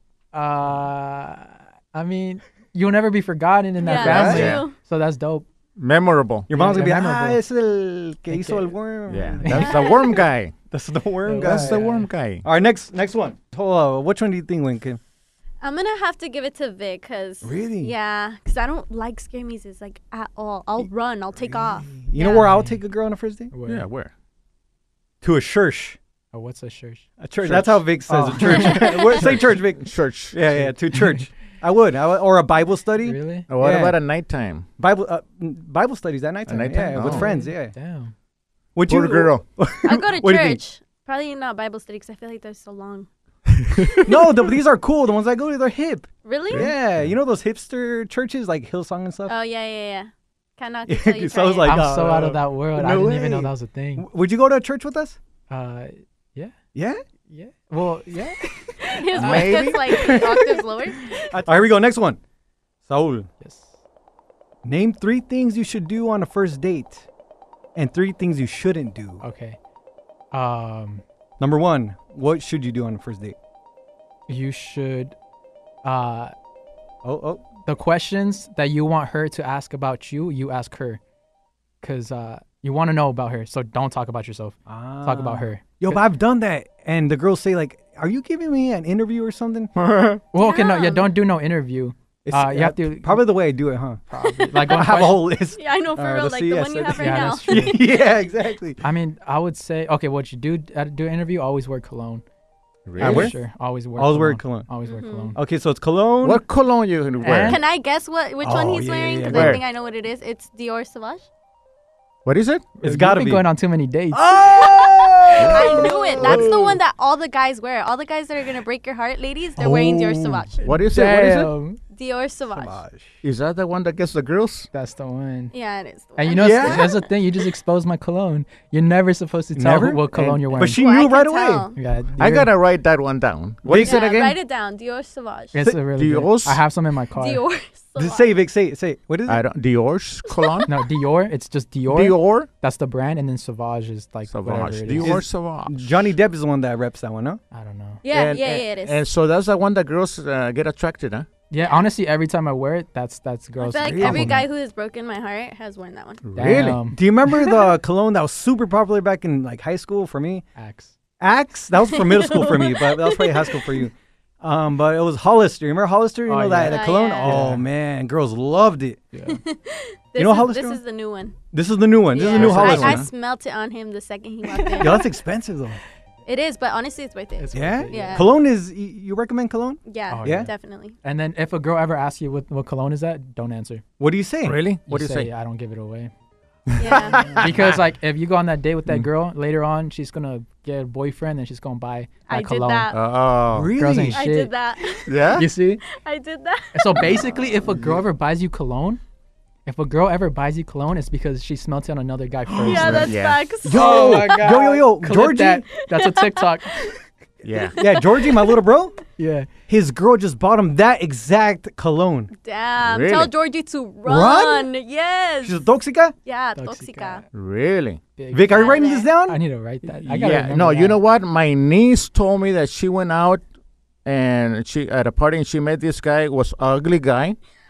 Uh, I mean, you'll never be forgotten in that Yeah, that's family. true. So that's dope. Memorable. Your mom's gonna Yeah, be like, ah, memorable. es el que Okay. hizo el worm. Yeah, that's the worm guy. That's the worm guy. That's the Mm. Yeah. worm guy. All right, next next one. Hold on, which one do you think went, Kim? I'm gonna have to give it to Vic because Really? yeah, because I don't like scare mazes like at all. I'll run. I'll take off. You know where I'll take a girl on a first date? Word. Yeah, where? To a church. Oh, what's a church? A church. Church. That's how Vic says Oh. a church. Where- Say church, Vic. Church. Yeah, yeah, to church. I would. I would. Or a Bible study. Really? What Yeah. about at nighttime? Bible uh, n- Bible studies at nighttime. nighttime? Yeah, with Oh. friends. Yeah. Damn. Would Poor girl. I go to What do you think? church. Probably not Bible study because I feel like they're so long. no, the, these are cool. The ones I go to, they're hip. Really? Yeah, you know those hipster churches like Hillsong and stuff. Oh yeah, yeah, yeah. Cannot. Yeah, Until you so I try was it. like- I'm uh, so out of that world. I no didn't even know way. that was a thing. W- would you go to a church with us? Uh, yeah, Yeah. yeah. Well, yeah. his voice gets like eight octaves lower. All right, here we go. Next one. Saul, yes. name three things you should do on a first date, and three things you shouldn't do. Okay. Um, Number one, what should you do on a first date? you should. Uh, Oh, oh, the questions that you want her to ask about you, you ask her, cause uh, You want to know about her, so don't talk about yourself. Talk Ah. about her. Yo, but I've done that, and the girls say like, "Are you giving me an interview or something?" Well, okay, no, yeah, Damn. don't do no interview. It's, Uh, you have to probably the way I do it, huh? like I one have a question- whole list. Yeah, I know for Uh, real. the Like the one you CS have right Yeah, now. that's true. yeah, exactly. I mean, I would say okay. What you do at do an interview? Always wear cologne. I For wear- Sure. Always wear. Always cologne. wear cologne. Always wear Mhm. cologne. Okay, so it's cologne. What cologne you wear? And- Can I guess what which one Oh, he's yeah, yeah, wearing? yeah. Because Where? I think I know what it is. It's Dior Sauvage. what is it? It's You've gotta been be. going on too many dates. Oh! Oh! I knew it. That's the one that all the guys wear. All the guys that are gonna break your heart, ladies, they're wearing Dior Oh. Sauvage. What is it? What is Damn, Dior Sauvage. Sauvage. it? Is that the one that gets the girls? that's the one. Yeah, it is. the And you one. know, Yeah. that's the thing. You just exposed my cologne. You're never supposed to tell Never? who what cologne you're wearing. But she Well, I knew can right away. tell. yeah, I you're- gotta write that one down. What Big- is it Yeah, again? Write it down. Dior Sauvage. It's a really. good- Dior's? I have some in my car. Dior Sauvage. Just say it, Vic. Say it. Say it. What is I it? don't. Dior's cologne. No, Dior. It's just Dior. Dior. That's the brand, and then Sauvage is like whatever Sauvage. it is. Dior Is- Sauvage. Johnny Depp is the one that reps that one, huh? I don't know. Yeah, And- yeah, and- yeah, it is. And Uh, so that's the one that girls uh, get attracted, huh? Yeah, honestly, every time I wear it, that's that's I girls. feel like Really? every guy who has broken my heart has worn that one. Really? Damn, Do you remember the cologne that was super popular back in like high school for me? Axe. Axe. That was for middle school for me, but that was probably high school for you. Um, but it was Hollister. You remember Hollister? You Oh, know yeah. that the Oh, cologne. yeah. Oh Yeah. man, girls loved it. Yeah. This know is, how this this is the new one. This is the new one. This is Yeah. the new I- Hollister. I, huh? smelt it on him the second he walked in. Yo, that's expensive though. It is, but honestly, it's worth it. It's worth Yeah? it, Yeah. Cologne is. y- You recommend cologne? yeah, Oh, yeah. definitely. And then if a girl ever asks you what, what cologne is that, don't answer. What do you say? Really? What do you say? I don't give it away. Yeah. because like if you go on that date with that girl, later on she's gonna get a boyfriend and she's gonna buy that I did cologne. that. Oh. Really? Girls ain't I Shit. did that. Yeah. You see? I did that. So basically, if a girl ever buys you cologne, if a girl ever buys you cologne, it's because she smelt it on another guy first. Yeah, that's Yeah. facts. Yo, yo, yo, yo, Oh Clip Georgie. that. That's a TikTok. Yeah. Yeah, Georgie, my little bro. yeah. His girl just bought him that exact cologne. Damn. Really? Tell Georgie to Run? run. Yes. She's a toxica. yeah, Toxica. toxica. Really? Big. Vic, are you writing this I down? need to write that. I gotta remember No, you that. know what? My niece told me that she went out and she at a party and she met this guy was ugly guy